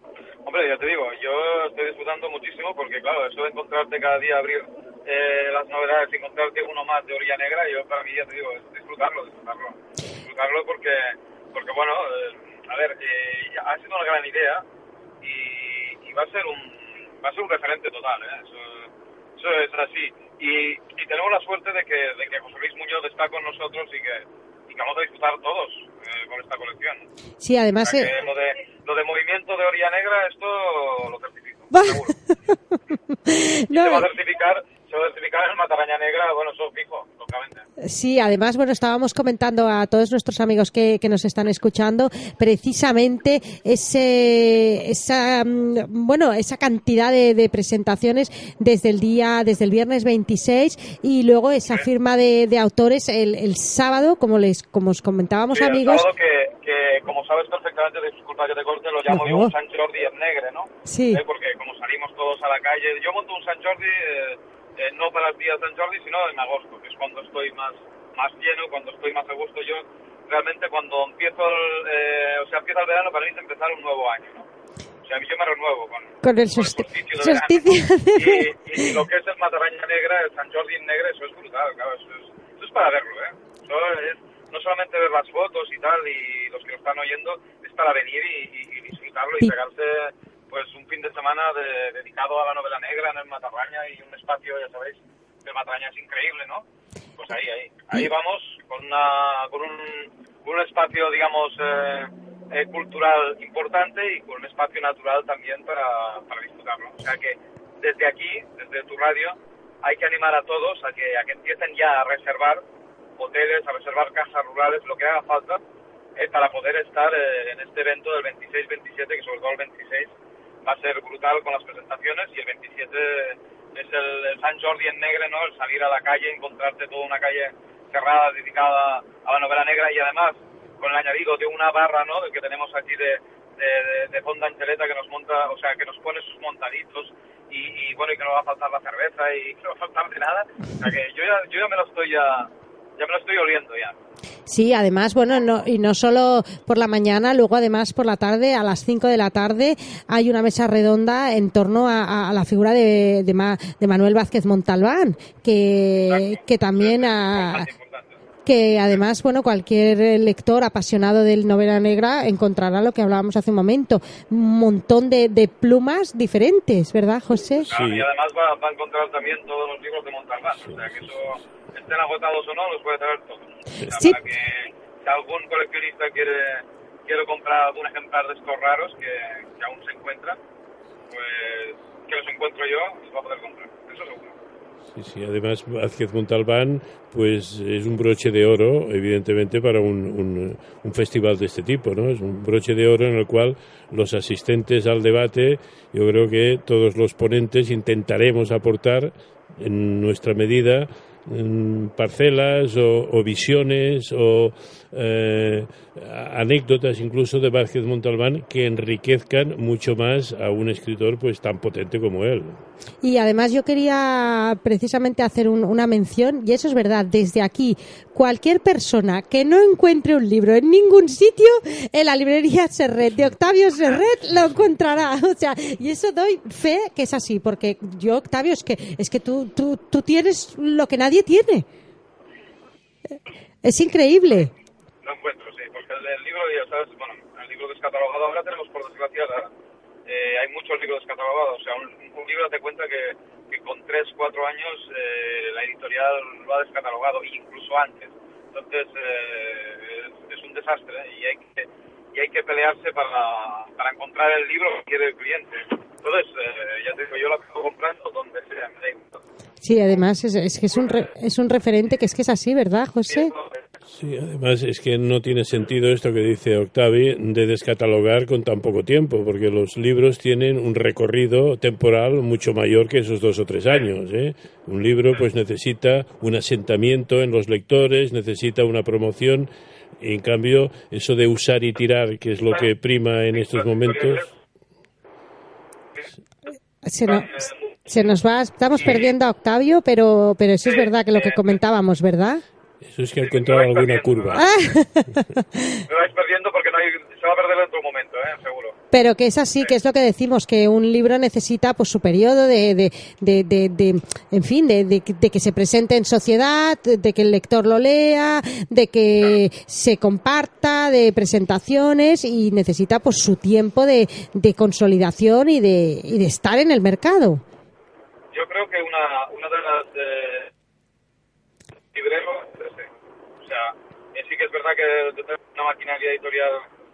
Hombre, ya te digo, yo estoy disfrutando muchísimo porque, claro, eso de encontrarte cada día abrir eh, las novedades encontrarte uno más de orilla negra, yo para mí ya te digo, es disfrutarlo, disfrutarlo. Disfrutarlo porque, porque bueno, eh, a ver, eh, ha sido una gran idea y, y, va a ser un va a ser un referente total, ¿eh? eso, eso es así. Y, y, tenemos la suerte de que, de que José Luis Muñoz está con nosotros y que, y que vamos a disfrutar todos eh, con esta colección. Sí, además... O sea que lo, de, lo de movimiento de orilla negra, esto lo certifico, seguro. no, se va a certificar Mataraña Negra, bueno, eso fijo, lógicamente. Sí, además, bueno, estábamos comentando a todos nuestros amigos que, que nos están escuchando precisamente ese, esa, mm, bueno, esa cantidad de, de, presentaciones desde el día, desde el viernes 26 y luego esa firma de, de autores el, el, sábado, como les, como os comentábamos sí, amigos. El sábado que, que, como sabes perfectamente, disculpa que te corte, lo llamo no. yo un San Jordi en negre, ¿no? Sí. ¿Eh? Porque como salimos todos a la calle, yo monto un San Jordi, eh, eh, no para el día de San Jordi, sino en agosto, que es cuando estoy más, más lleno, cuando estoy más a gusto. Yo realmente cuando empiezo el, eh, o sea, empieza el verano para mí es empezar un nuevo año, ¿no? O sea, yo me renuevo con, con el, solsticio de verano. Y, y, lo que es el Mataraña Negra, el San Jordi en negro, eso es brutal, claro, eso es, eso es para verlo, ¿eh? Eso es, no solamente ver las fotos y tal, y los que lo están oyendo, es para venir y, y, y disfrutarlo y pegarse pues un fin de semana de, dedicado a la novela negra en el Matarraña y un espacio, ya sabéis, el Matarraña es increíble, ¿no? Pues ahí, ahí, ahí vamos con, una, con, un, con un espacio, digamos, eh, eh, cultural importante y con un espacio natural también para, para disfrutarlo. O sea que desde aquí, desde tu radio, hay que animar a todos a que, a que empiecen ya a reservar hoteles, a reservar casas rurales, lo que haga falta, eh, para poder estar eh, en este evento del 26-27, que sobre todo el 26 va a ser brutal con las presentaciones y el 27 es el, el, San Jordi en negre, ¿no? El salir a la calle, encontrarte toda una calle cerrada dedicada a la novela negra y además con el añadido de una barra, ¿no? Que tenemos aquí de, de, de, Fonda Angeleta que nos monta, o sea, que nos pone sus montaditos y, y, bueno, y que no va a faltar la cerveza y no va a faltar de nada. O sea, que yo ya, yo ya me lo estoy ya, ya me lo estoy oliendo ya. Sí, además, bueno, no, y no solo por la mañana, luego además por la tarde, a las 5 de la tarde, hay una mesa redonda en torno a, a la figura de, de, Ma, de, Manuel Vázquez Montalbán, que, que también ha, que además, bueno, cualquier lector apasionado del novela negra encontrará lo que hablábamos hace un momento, un montón de, de plumas diferentes, ¿verdad, José? Sí. y además va, va, a encontrar también todos los libros de Montalbán, o sea que eso, estén agotados o no, los puede traer todos. Sí. Para que si algún coleccionista quiere, quiere comprar algún ejemplar de estos raros que, que aún se encuentran, pues que los encuentro yo, los va a poder comprar, eso seguro. Sí, sí, además Vázquez Montalbán pues es un broche de oro, evidentemente, para un, un, un, festival de este tipo, ¿no? Es un broche de oro en el cual los asistentes al debate, yo creo que todos los ponentes intentaremos aportar en nuestra medida parcelas o, visiones o eh, anécdotas incluso de Vázquez Montalbán que enriquezcan mucho más a un escritor pues tan potente como él. Y además yo quería precisamente hacer una mención, y eso es verdad, desde aquí, cualquier persona que no encuentre un libro en ningún sitio, en la librería Serret de Octavio Serret lo encontrará. O sea, y eso doy fe que es así, porque yo, Octavio, es que, es que tú, tú, tú tienes lo que nadie tiene. Es increíble. Libro, ya sabes, bueno, el libro descatalogado ahora tenemos, por desgracia, eh, hay muchos libros descatalogados. O sea, un, libro te cuenta que, que con 3, 4 años eh, la editorial lo ha descatalogado, incluso antes. Entonces, eh, es, un desastre y hay que y hay que pelearse para, para encontrar el libro que quiere el cliente. Entonces, ya te digo, yo lo acabo comprando donde sea, Sí, además es, es que es un, es un referente que es que es así, ¿verdad, José? Sí, además es que no tiene sentido esto que dice Octavi de descatalogar con tan poco tiempo, porque los libros tienen un recorrido temporal mucho mayor que esos dos o tres años. ¿eh? Un libro pues necesita un asentamiento en los lectores, necesita una promoción. En cambio, eso de usar y tirar, que es lo que prima en estos momentos. Se nos, se nos va, estamos perdiendo a Octavio, pero, pero eso es verdad que lo que comentábamos, ¿verdad? Eso es que ha encontrado alguna curva. Me vais perdiendo porque no hay, se va a perder en un momento, ¿eh? seguro. Pero que es así, que es lo que decimos, que un libro necesita pues su periodo de, de, de, de, en fin, de, que se presente en sociedad, de que el lector lo lea, de que se comparta, de presentaciones y necesita pues su tiempo de, de consolidación y de, y de estar en el mercado. Yo creo que una, una de las eh, libreros sí que es verdad que es una maquinaria editorial